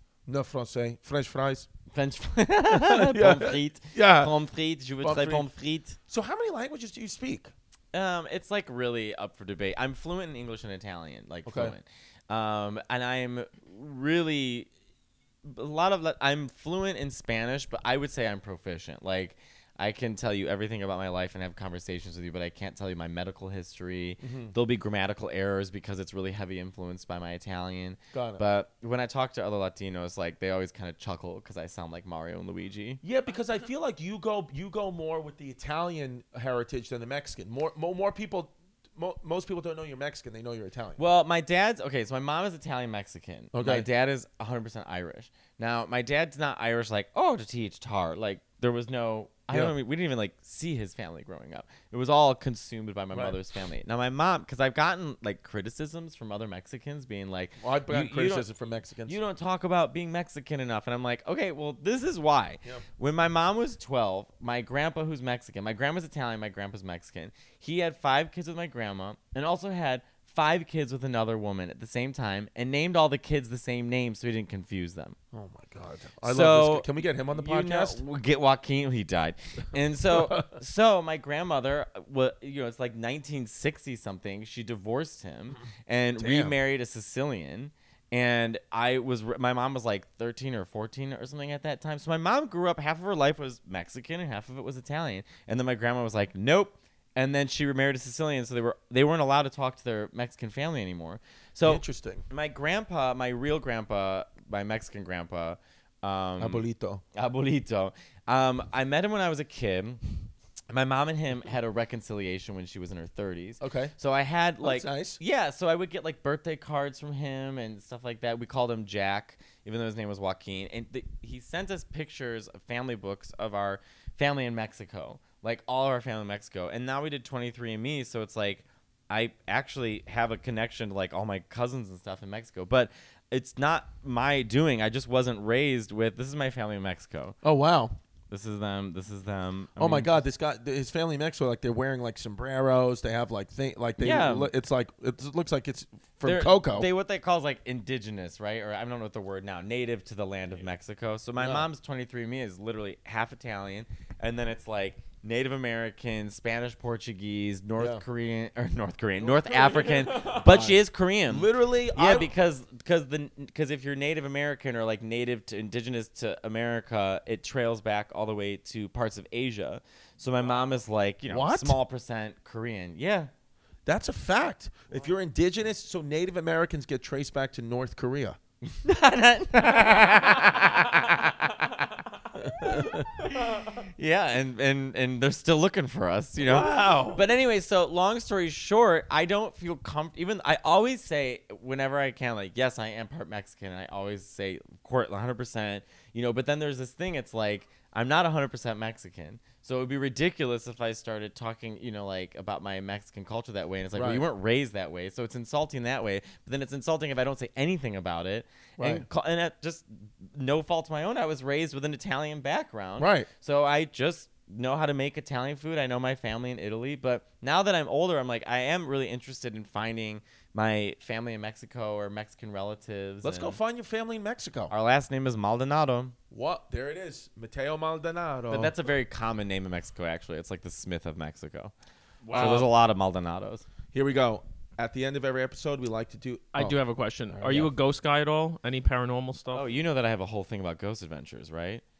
No français, French fries. French pommes frites. Yeah. Pommes frites. Je veux Pommes très frites. pommes frites. So, how many languages do you speak? Um, it's like really up for debate. I'm fluent in English and Italian, like Okay. fluent. Um, and I'm really a lot of le- I'm fluent in Spanish, but I would say I'm proficient. Like I can tell you everything about my life and have conversations with you, but I can't tell you my medical history. Mm-hmm. There'll be grammatical errors because it's really heavy influenced by my Italian. Got it. But when I talk to other Latinos, like they always kind of chuckle because I sound like Mario and Luigi. Yeah, because I feel like you go you go more with the Italian heritage than the Mexican. More more, more people, mo- most people don't know you're Mexican; they know you're Italian. Well, my dad's okay. So my mom is Italian Mexican. Okay. My dad is 100% Irish. Now my dad's not Irish like oh to teach tar like there was no I Yeah. don't even, we didn't even like see his family growing up. It was all consumed by my Right. mother's family. Now my mom because I've gotten like criticisms from other Mexicans being like Well, I've "You- gotten you don't- criticism from Mexicans. you don't talk about being Mexican enough. And I'm like, okay, well, this is why. When my mom was 12, my grandpa, who's Mexican, my grandma's Italian, my grandpa's Mexican, he had five kids with my grandma and also had five kids with another woman at the same time and named all the kids the same name so he didn't confuse them. oh my god, I love So, this. guy. Can we get him on the You know- podcast? we'll get Joaquin. He died, and so so my grandmother, wa- you know, it's like 1960 something. She divorced him and remarried a Sicilian. And I was re- my mom was like 13 or 14 or something at that time. So my mom grew up half of her life was Mexican and half of it was Italian. And then my grandma was like, nope. And then she remarried a Sicilian, so they were they weren't allowed to talk to their Mexican family anymore. So Interesting, my grandpa, my real grandpa, my Mexican grandpa, um, abuelito. Abuelito. Um, I met him when I was a kid. My mom and him had a reconciliation when she was in her 30s. Okay. So I had like Oh, nice. Yeah, so I would get like birthday cards from him and stuff like that. We called him Jack, even though his name was Joaquin, and th- he sent us pictures of family books of our family in Mexico, like all of our family in Mexico. And now we did 23andme, so it's like I actually have a connection to like all my cousins and stuff in Mexico, but it's not my doing. I just wasn't raised with this is my family in Mexico. Oh wow, This is them. This is them. I oh my mean, God! This guy, th- his family in Mexico, like they're wearing like sombreros. They have like thing, like they. Yeah. lo- It's like it looks like it's from they're- Coco. They what they call is like indigenous, right? Or I don't know what the word now, native to the land of Mexico. So my mom's 23andMe is literally half Italian, and then it's like Native American, Spanish, Portuguese, North Yeah. Korean or North Korean, North African, but she is Korean. Literally, yeah, I- because because the because if you're Native American or like native to indigenous to America, it trails back all the way to parts of Asia. So my mom is like you know What? small percent Korean. Yeah, That's a fact. If you're indigenous, so Native Americans get traced back to North Korea. Yeah, and and and they're still looking for us, you know. Wow. But anyway, so long story short, I don't feel comfortable. Even I always say whenever I can, like, yes, I am part Mexican. And I always say court 100, percent you know. But then there's this thing. It's like I'm not 100 percent Mexican, so it would be ridiculous if I started talking, you know, like about my Mexican culture that way. And it's like, well, you Right. weren't raised that way, so it's insulting that way. But then it's insulting if I don't say anything about it. Right. And, call- and at just no fault of my own, I was raised with an Italian background. Right. So I just know how to make Italian food. I know my family in Italy, but now that I'm older, I'm like I am really interested in finding my family in Mexico or Mexican relatives. Let's go and find your family in Mexico. Our last name is Maldonado, What? There it is, Mateo Maldonado. but that's a very common name in Mexico. Actually, it's like the Smith of Mexico. Wow. So there's a lot of Maldonados. Here we go. At the end of every episode, we like to do. I oh. do have a question. Are you a ghost guy at all? Any paranormal stuff? Oh, you know that I have a whole thing about ghost adventures, right?